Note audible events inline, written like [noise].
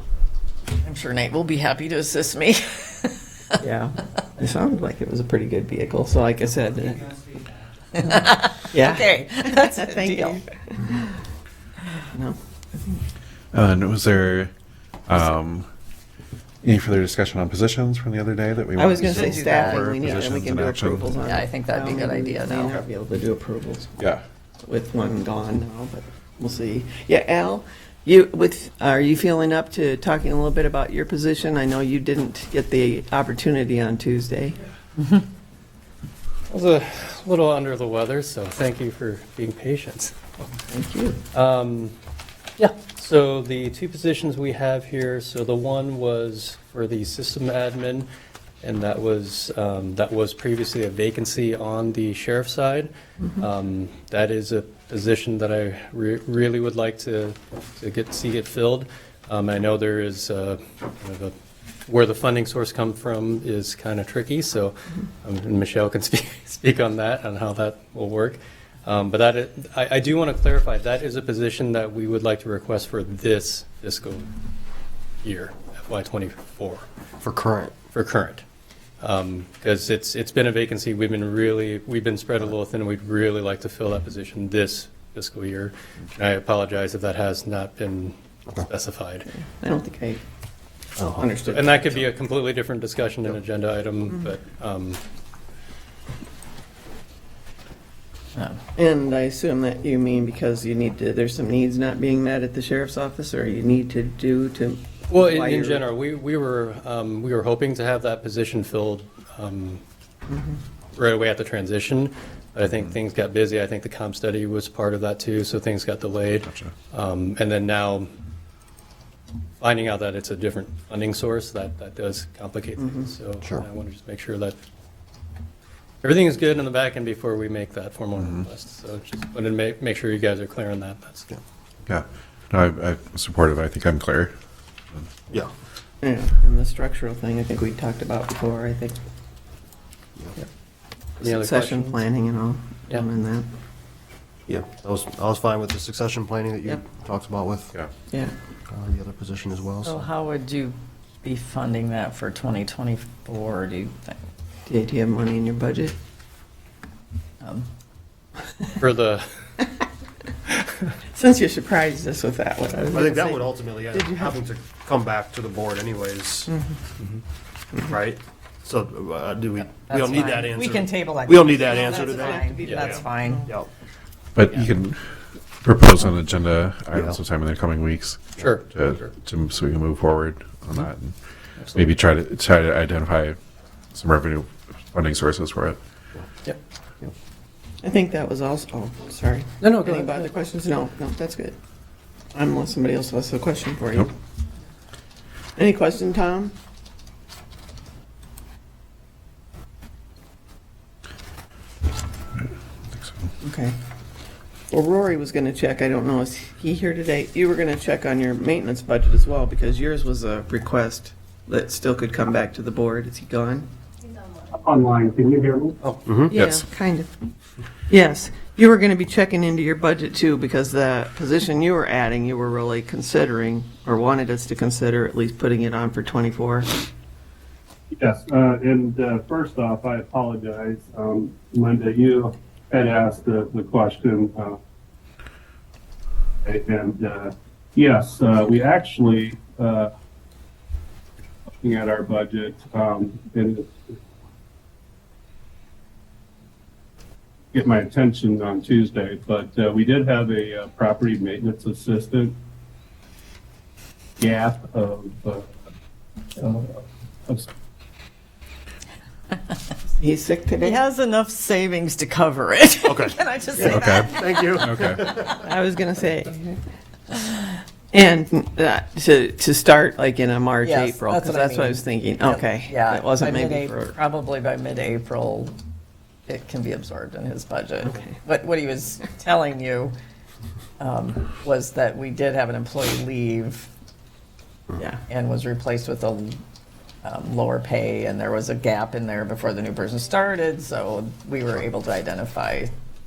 I'm sure Nate will be happy to assist me. [laughs] Yeah, it sounded like it was a pretty good vehicle. So, like I said, [laughs] uh, yeah, Okay, that's [laughs] a Thank deal. you. no, Uh, And was there um, any further discussion on positions from the other day that we? I was going wanted to to say We do? should do staffing. Or We need and we positions can in do action? approvals on. Yeah, I think that'd be a Well, good maybe idea we now. may not be able to do approvals Yeah, with one gone now, but we'll see. Yeah, Al, you with are you feeling up to talking a little bit about your position? I know you didn't get the opportunity on Tuesday. I was a little under the weather, so thank you for being patient. Thank you. Um, Yeah, so the two positions we have here, so the one was for the system admin, and that was, um, that was previously a vacancy on the sheriff's side. Um, That is a position that I re- really would like to, to get, see get filled. Um, I know there is, uh, kind of a- where the funding source come from is kind of tricky, so um, and Michelle can [laughs] speak, speak on that, on how that will work. Um, But that, is- I, I do want to clarify, that is a position that we would like to request for this fiscal year, FY '24, For current. for current. Because it's, it's been a vacancy, we've been really, we've been spread a little thin, we'd really like to fill that position this fiscal year. And I apologize if that has not been specified. I don't think I understood. And that could be a completely different discussion and agenda item, but um, And I assume that you mean because you need to, there's some needs not being met at the sheriff's office, or you need to do to. Well, in, why in you're- general, we, we were, um, we were hoping to have that position filled, um, Mm-hmm. right away at the transition. But I think things got busy. I think the comp study was part of that too, so things got delayed. Gotcha. Um, and then now finding out that it's a different funding source, that, that does complicate things. Mm-hmm. So Sure. I want to just make sure that everything is good in the back end before we make that formal request. So just wanted to make, make sure you guys are clear on that. That's, Mm-hmm. yeah. No, I, I'm supportive. I think I'm clear. Yeah. Yeah, and the structural thing, I think we talked about before, I think. Any other Succession questions? planning and all, Yeah. and that, Yeah, I was, I was fine with the succession planning that you Yep. talked about with Yeah. yeah. uh, the other position as well, So so. how would you be funding that for 2024, do you think? Do you- do you have money in your budget? Um, For the, Since you surprised us with that one. was I think gonna that say- would ultimately end Did up you have- having to come back to the board anyways, Mm-hmm. Mm-hmm. right? So uh, do we, we that's don't need fine. that answer. We can table that. We don't need that answer That's today. fine. Yeah. That's fine. Yep, But you can propose an agenda item Yeah. sometime in the coming weeks. Sure. To, to, so we can move forward on that and maybe try to try to identify some revenue funding sources for it. yep. I think that was also, oh, sorry. No, no, go Any ahead. other questions? No, no, that's good. Unless somebody else has a question for you. Nope. Any question, Tom? I think so. Okay. Well, Rory was gonna check, I don't know, is he here today? You were gonna check on your maintenance budget as well, because yours was a request that still could come back to the board. Is he gone? online. Can you hear me? Oh, mm-hmm. Yes. Yeah, kind of. Yes, you were gonna be checking into your budget too, because the position you were adding, you were really considering, or wanted us to consider at least putting it on for twenty-four. Yes. Uh, and uh, first off, I apologize. Um, Linda, you had asked the, the question. Uh, and uh, yes, uh, we actually, uh, looking at our budget, um, and get my attention on Tuesday, but uh, we did have a uh, property maintenance assistant gap of uh, uh, of He's sick He today? has enough savings to cover it. [laughs] Okay. Can I just say that? Okay. thank you. Okay. I was gonna say. And that, to, to start like in a March, Yes, April, that's because what I that's what I mean. was thinking, okay. Yeah. It wasn't by maybe mid-April- for. Probably by mid-April, it can be absorbed in his budget. Okay. But what he was telling you um, was that we did have an employee leave Yeah, and was replaced with a um, lower pay, and there was a gap in there before the new person started, so we were able to identify